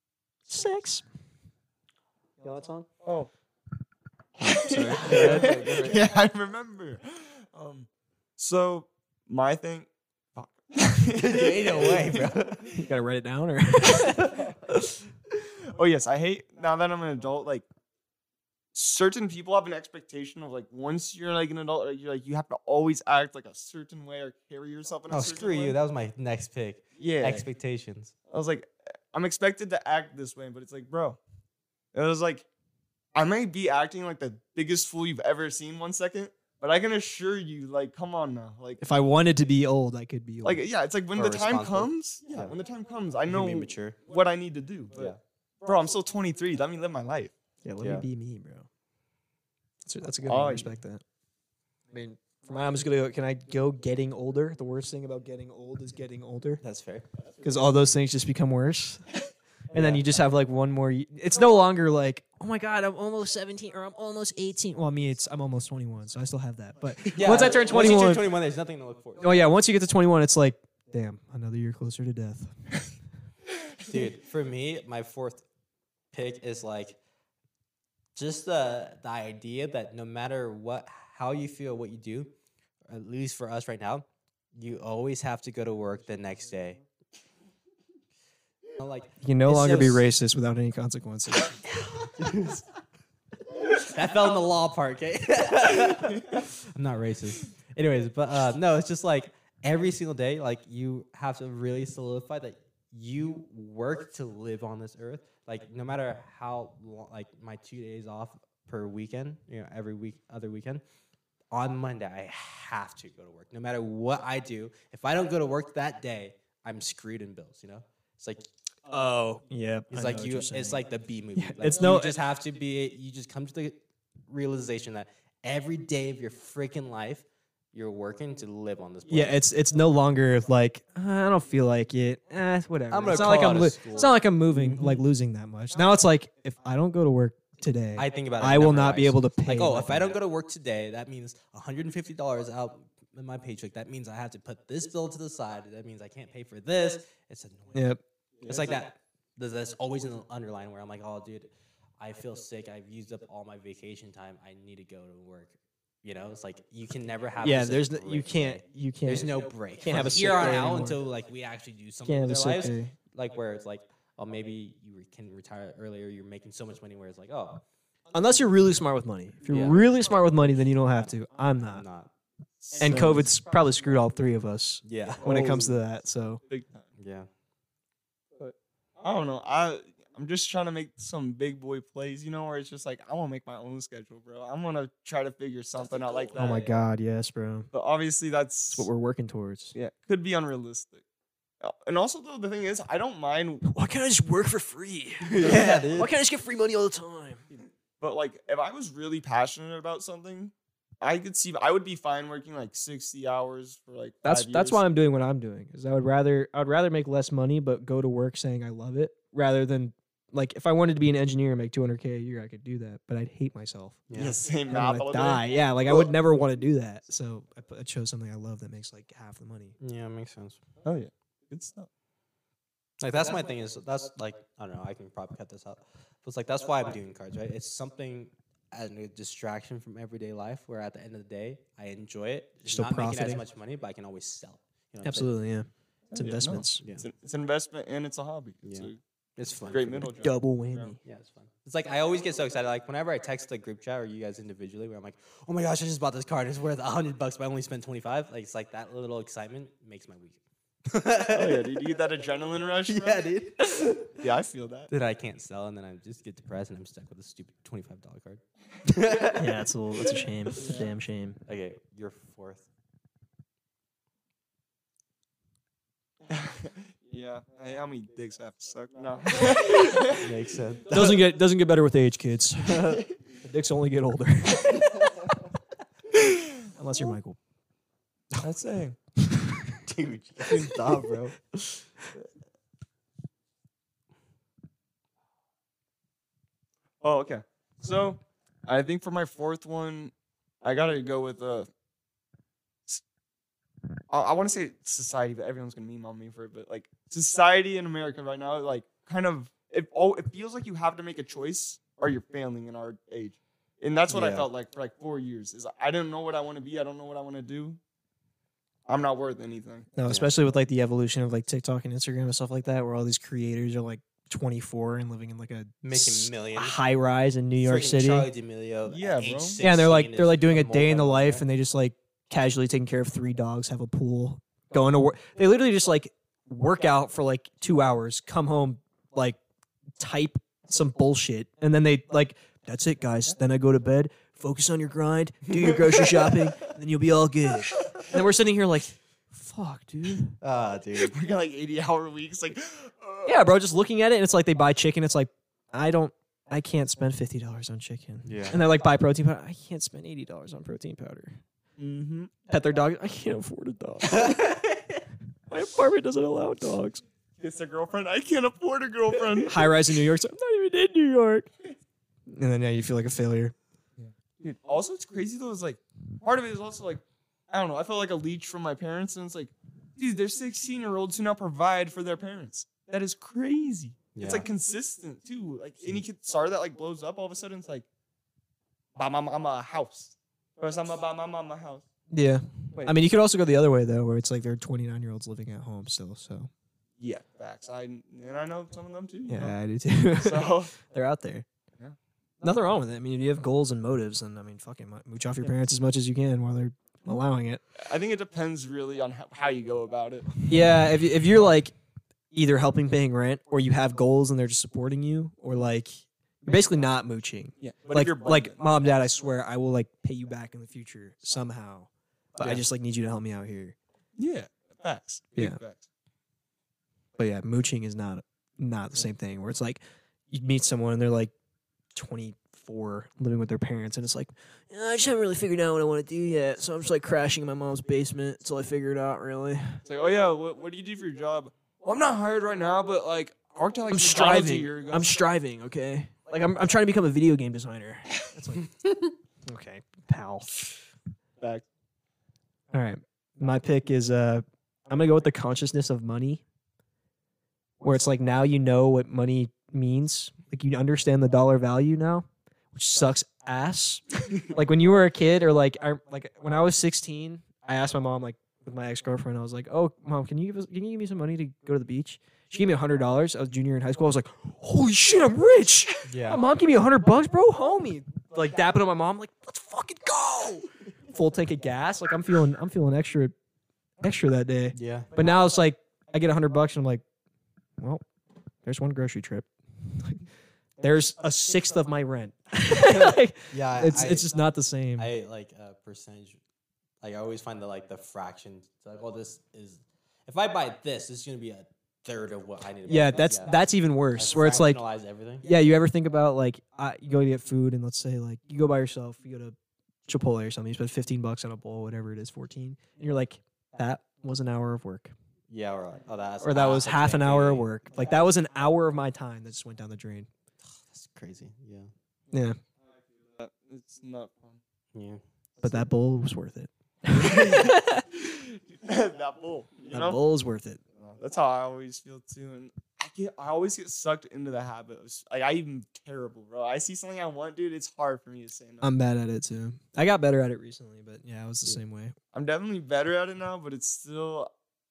sex. You know that song? oh Yeah. yeah, I remember. Um, so my thing. Fuck. ain't no way, bro. You got to write it down or? oh yes, I hate now that I'm an adult. Like certain people have an expectation of like once you're like an adult, like, you're like you have to always act like a certain way or carry yourself in a oh certain screw way. you that was my next pick yeah, expectations I was like, I'm expected to act this way, but it's like, bro, it was like, I may be acting like the biggest fool you've ever seen one second, but I can assure you, like, come on now, like, if I wanted to be old, I could be old. like yeah, it's like when Or the time responsible. comes, yeah, Yeah. when the time comes, I You know can be mature what I need to do. But Yeah. bro, I'm still 23. Let me live my life. yeah, let yeah. me be me, bro. That's a, that's a good Oh, one. I yeah. respect that. I mean, for mine, I'm just going to go, can I go getting older? The worst thing about getting old is getting older. that's fair because all those things just become worse. And then you just have like one more. y- It's no longer like, oh my god, I'm almost 17 or I'm almost 18. Well, I mean, it's I'm almost 21, so I still have that. But once I turn once you 21, turn 21 there's nothing to look for oh yeah, once you get to 21, it's like, damn, another year closer to death. dude for me my fourth pick is like just the the idea that no matter what how you feel what you do at least for us right now you always have to go to work the next day You know, like You can no It's longer be just- racist without any consequences. that fell in the law part okay i'm not racist anyways but uh no it's just like every single day like you have to really solidify that you work to live on this earth like no matter how long like my two days off per weekend you know every week other weekend on monday i have to go to work no matter what i do if i don't go to work that day i'm screwed in bills you know it's like oh yeah, it's like you. It's like the B movie. Yeah, like it's you no- Just have to be. You just come to the realization that every day of your freaking life, you're working to live on this. Yeah, Planet. it's it's no longer like "Uh, I don't feel like it. Eh, it's whatever. I'm gonna it's not like call out I'm of lo- school. it's not like I'm moving like losing that much. Now it's like if I don't go to work today, I think about. it I will never not be twice. able to pay. Like, oh, my if I bill. don't go to work today, that means 150 dollars out in my paycheck. That means I have to put this bill to the side. That means I can't pay for this. It's annoying. Yep. It's like that. That's, that's always in the underline where I'm like, oh, dude, I feel sick. I've used up all my vacation time. I need to go to work. You know, it's like you can never have. Yeah, just a there's no, you break can't day. you can't There's no break. can't from have a sick here on day out anymore. until like we actually do something can't have a with our sick lives. day. Like where it's like, oh, maybe you re- can retire earlier. You're making so much money where it's like, oh, Unless you're really smart with money. If you're Yeah. really smart with money, then you don't have to. I'm I'm not. not. And So- COVID's probably screwed all three of us Yeah. when it comes to that. So Big time. Yeah. I don't know. I I'm just trying to make some big boy plays, you know, where it's just like I want to make my own schedule, bro. I'm gonna try to figure something out like that. Oh my god, yes, bro. But obviously, that's That's what we're working towards. yeah could be unrealistic. Uh, And also, though, the thing is, I don't mind. Why can't I just work for free? Yeah, dude. Why can't I just get free money all the time? But like, if I was really passionate about something, I could see. I would be fine working like 60 hours for like. That's five that's years. why I'm doing what I'm doing. Is I would rather I'd rather make less money but go to work saying I love it rather than like if I wanted to be an engineer and make 200k a year, I could do that, but I'd hate myself. Yeah. Yeah, same And I math all would day. die. Yeah, like I Well- would never want to do that. So I, put, I chose something I love that makes like half the money. Yeah, it makes sense. Oh yeah, good stuff. Like that's, my thing is that's like I don't know I can probably cut this out. But it's like that's why I'm doing cards, right? It's something as a distraction from everyday life. Where at the end of the day, I enjoy it. It's Still not making profiting. as much money, but I can always sell. You know what I'm saying? Absolutely, yeah. It's Yeah, no. investments. Yeah. It's, an, it's an investment and it's a hobby. It's Yeah. It's a fun. great for me. middle ground. Double whammy. Yeah, it's fun. It's like I always get so excited. Like whenever I text the group chat or you guys individually, where I'm like, "Oh my gosh, I just bought this card. It's worth hundred bucks, but I only spent 25." Like it's like that little excitement makes my week. Oh yeah, dude, you get that adrenaline rush. bro? yeah, dude. Yeah, I feel that. then I can't sell, and then I just get depressed, and I'm stuck with a stupid twenty-five dollar card. yeah, it's a little, it's a shame. It's a damn shame. Okay, you're fourth. yeah. Hey, how many dicks I have to suck? No. Makes sense. Doesn't get doesn't get better with age, kids. the dicks only get older. Unless you're Michael. That's saying. Dude, Stop, bro. Oh, okay. So, I think for my fourth one, I gotta go with uh, s- I, want to say society, but everyone's gonna meme on me for it. But like society in America right now, like kind of it. Oh, it feels like you have to make a choice, or you're failing in our age. And that's what I Yeah. felt like for like four years. Is I don't know what I want to be. I don't know what I want to do. I'm not worth anything. No, especially with like the evolution of like TikTok and Instagram and stuff like that, where all these creators are like 24 and living in like a making millions. high rise in New York Freaking City. Charli D'Amelio. at Yeah, age bro. yeah, and 16 they're like they're is like doing a fucking day in the multi-millionaire. life, and they just like casually taking care of three dogs, have a pool, going to work. They literally just like work out for like two hours, come home, like type some bullshit, and then they like that's it, guys. Then I go to bed, focus on your grind, do your grocery shopping, and then you'll be all good. And then we're sitting here like, fuck, dude. Ah, dude. we got like 80 hour weeks. Like, Yeah, bro. Just looking at it, and it's like they buy chicken. It's like I don't, I can't spend fifty dollars on chicken. Yeah. And they're like buy protein powder. I can't spend eighty dollars on protein powder. mm-hmm. Pet their dog. I can't afford a dog. My apartment doesn't allow dogs. it's a girlfriend. I can't afford a girlfriend. High rise in New York. So I'm not even in New York. And then yeah, you feel like a failure. Dude, also, it's crazy though. It's like part of it is also like, I don't know. I felt like a leech from my parents, and it's like, dude, they're 16 year olds who now provide for their parents. That is crazy. It's like consistent too. Like any kid star that like blows up all of a sudden, it's like, buy my mama a house, or I'm gonna buy my mama a house. Yeah. Wait. I mean, you could also go the other way though, where it's like there are 29 year olds living at home still. So Yeah, facts. I and I know some of them too. you know? yeah, I do too. So they're out there. Yeah. Nothing wrong with it. I mean, if you have goals and motives, then I mean, fucking mo- mooch off your parents as much as you can while they're allowing it. I think it depends really on how, how you go about it. Yeah, if you- if you're like either helping paying rent or you have goals and they're just supporting you, or like you're basically not mooching. Yeah. But Like if you're like bummed, mom, dad, I swear I will like pay you back in the future somehow. But I Yeah. just like need you to help me out here. yeah, facts. Big Yeah. facts. But yeah, mooching is not not the same thing. Where it's like you meet someone and they're like 24 living with their parents, and it's like "Yeah, I just haven't really figured out what I want to do yet. So I'm just like crashing in my mom's basement until I figure it out. Really, It's like, oh yeah, what, what do you do for your job? Well, I'm not hired right now, but like I worked at like I'm McDonald's A year striving. ago. I'm striving. Okay. Like I'm, I'm trying to become a video game designer. It's like, okay, pal. Facts. All right, my pick is uh, I'm gonna go with the consciousness of money, where it's like now you know what money means. Like you understand the dollar value now, which sucks ass. like when you were a kid, or like I like when I was 16, I asked my mom like with my ex girlfriend, I was like, "Oh, mom, can you give us, can you give me some money to go to the beach?" She gave me hundred dollars. I was a junior in high school. I was like, holy shit, I'm rich. My mom gave me hundred bucks, bro, homie. Like dapping on my mom, like let's fucking go. Full tank of gas. Like I'm feeling, I'm feeling extra, extra that day. Yeah. But now it's like I get hundred bucks, and I'm like, well, there's one grocery trip. there's a sixth of my rent. Like, Yeah. I- it's I, it's just not the same. I like a percentage. Like I always find the like the fraction. it's Like, oh, this is if I buy this, it's gonna be a third of what I need. to buy. yeah, that's that's even worse. Like, Where it's like fractionalize everything. Yeah, you ever think about like uh, you go to get food and let's say like you go by yourself, you go to Chipotle or something, you spend fifteen bucks on a bowl, whatever it is, fourteen, and you're like, that was an hour of work, Yeah. Or like, oh, that's or that was that's half an making hour of me- work, like that was an hour of my time that just went down the drain. That's crazy. Yeah. Yeah, Uh, It's not fun. Yeah. but that bowl was worth it. that bull. You That know? bowl is worth it. That's how I always feel too. And I get I always get sucked into the habit of s- like I even terrible, bro. I see something I want, dude. It's hard for me to say no. I'm, I'm bad at it too. I got better at it recently, but yeah, I was the same way. definitely better at it now, but it's still